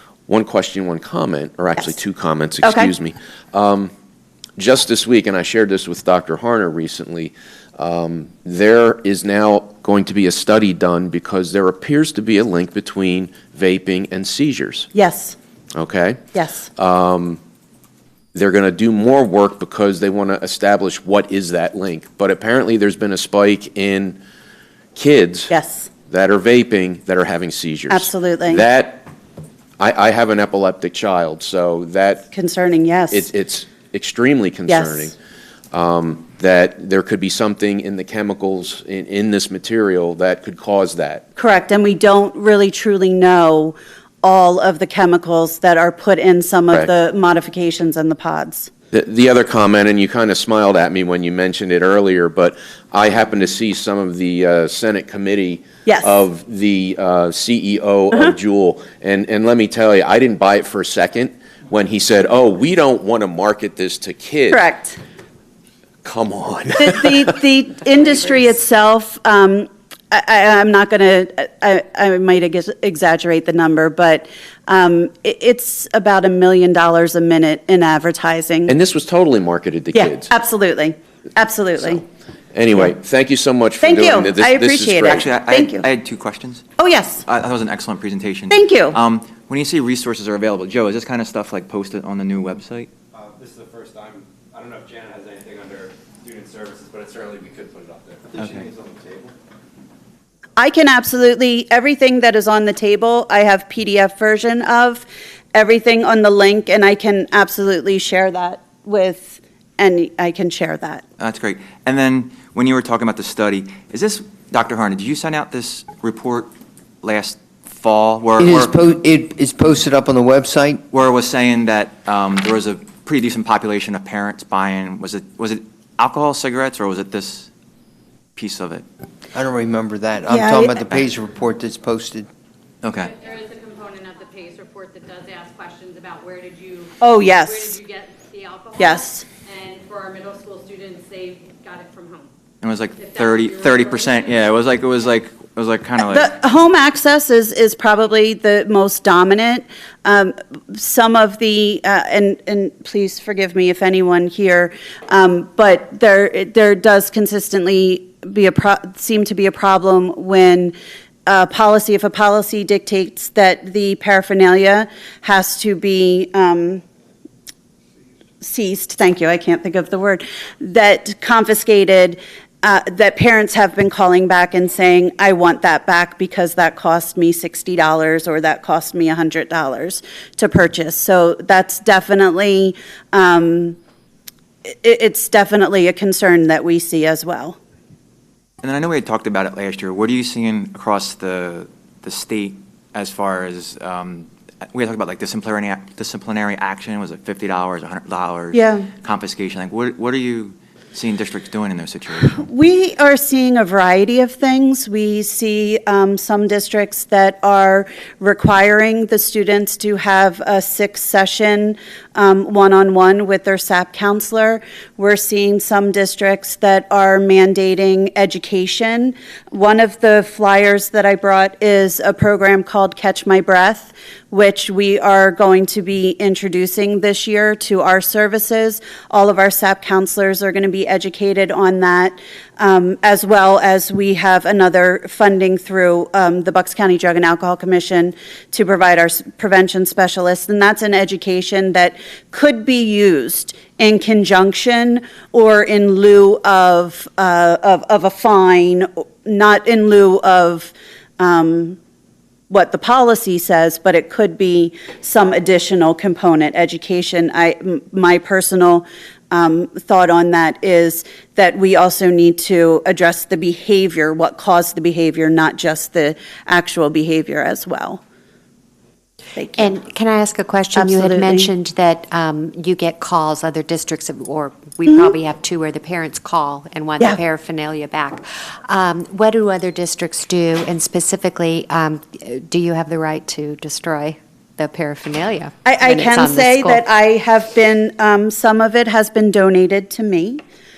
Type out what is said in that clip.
One question, one comment, or actually Yes. two comments, Okay. excuse me. Um, Just this week, and I shared this with Dr. Harner recently, um, there is now going to be a study done because there appears to be a link between vaping and seizures, Yes. okay? Yes. Uh, they're going to do more work because they want to establish what is that link. But apparently, there's been a spike in kids Yes. that are vaping that are having seizures. Absolutely. That I, I have an epileptic child, so that Concerning, yes. it's it's extremely concerning Yes. um, that there could be something in the chemicals in, in this material that could cause that. Correct. And we don't really truly know all of the chemicals that are put in some of Correct. the modifications in the pods. The, the other comment, and you kind of smiled at me when you mentioned it earlier, but I happened to see some of the uh, Senate committee Yes. Uh-huh. of the uh, CEO of Juul, and, and let me tell you, I didn't buy it for a second when he said, "Oh, we don't want to market this to kids." Correct. Come on. The, the, the industry itself, um, I, I, I'm not gonna, I, I might ex- exaggerate the number, but, um, it, it's about a million dollars a minute in advertising. And this was totally marketed to Yeah, kids. absolutely, absolutely. Anyway, thank you so much for Thank you. doing this. I This is appreciate it. great. Actu- Actually, I- I, Thank you. had- I had two questions. Oh, yes, I, that was an excellent presentation. Thank you. Um, when you say resources are available, Joe, is this kind of stuff like posted on the new website? Uh, This is the first time, I don't know if Janet has anything under student services, but it certainly, we could put it up there. Did she Okay. leave this on the table? I can absolutely, everything that is on the table, I have PDF version of, everything on the link, and I can absolutely share that with, and I can share that. That's great. And then when you were talking about the study, is this, Dr. Harney, did you send out this report last fall? where- It is, where- po- it is posted up on the website. where it was saying that um, there was a pretty decent population of parents buying, was it, was it alcohol, cigarettes, or was it this piece of it? I don't remember that. I'm Yeah, talking I- about the PACE report that's posted. Okay. There is a component of the PACE report that does ask questions about where did you? Oh, yes. Where did you get the alcohol? Yes. And for our middle school students, they got it from home. It was like If that's 30, what you were 30%, referring to. yeah, it was like, it was like, it was like kind of like, The home access is, is probably the most dominant. Um, Some of the, uh, and, and please forgive me if anyone here, um, but there, there does consistently be a, pro- seem to be a problem when uh policy, if a policy dictates that the paraphernalia has to be um, seized, thank you, I can't think of the word, that confiscated, uh, that parents have been calling back and saying, I want that back because that cost me $60 or that cost me $100 to purchase. So that's definitely, um, i- it's definitely a concern that we see as well. and then I know we had talked about it last year, what are you seeing across the, the state as far as, um, we had talked about like disciplinary, ac- disciplinary action, was it $50, $100? Yeah. Confiscation, like what, what are you seeing districts doing in those situations? We are seeing a variety of things. We see um, some districts that are requiring the students to have a six-session um, one-on-one with their SAP counselor. We're seeing some districts that are mandating education. One of the flyers that I brought is a program called Catch My Breath, which we are going to be introducing this year to our services. All of our SAP counselors are going to be educated on that, um, as well as we have another funding through um, the Bucks County Drug and Alcohol Commission to provide our s- prevention specialists. And that's an education that could be used in conjunction or in lieu of, uh, of, of a fine, not in lieu of, um, what the policy says, but it could be some additional component. Education, I, m- my personal um, thought on that is that we also need to address the behavior, what caused the behavior, not just the actual behavior as well. Thank you. And can I ask a question? You Absolutely. had mentioned that um, you get calls, other districts, have- or we probably have two where the parents call and want Mm-hmm. Yeah. the paraphernalia back. Um, What do other districts do? And specifically, um, do you have the right to destroy the paraphernalia? I, I when it's can on the say school? that I have been, um, some of it has been donated to me,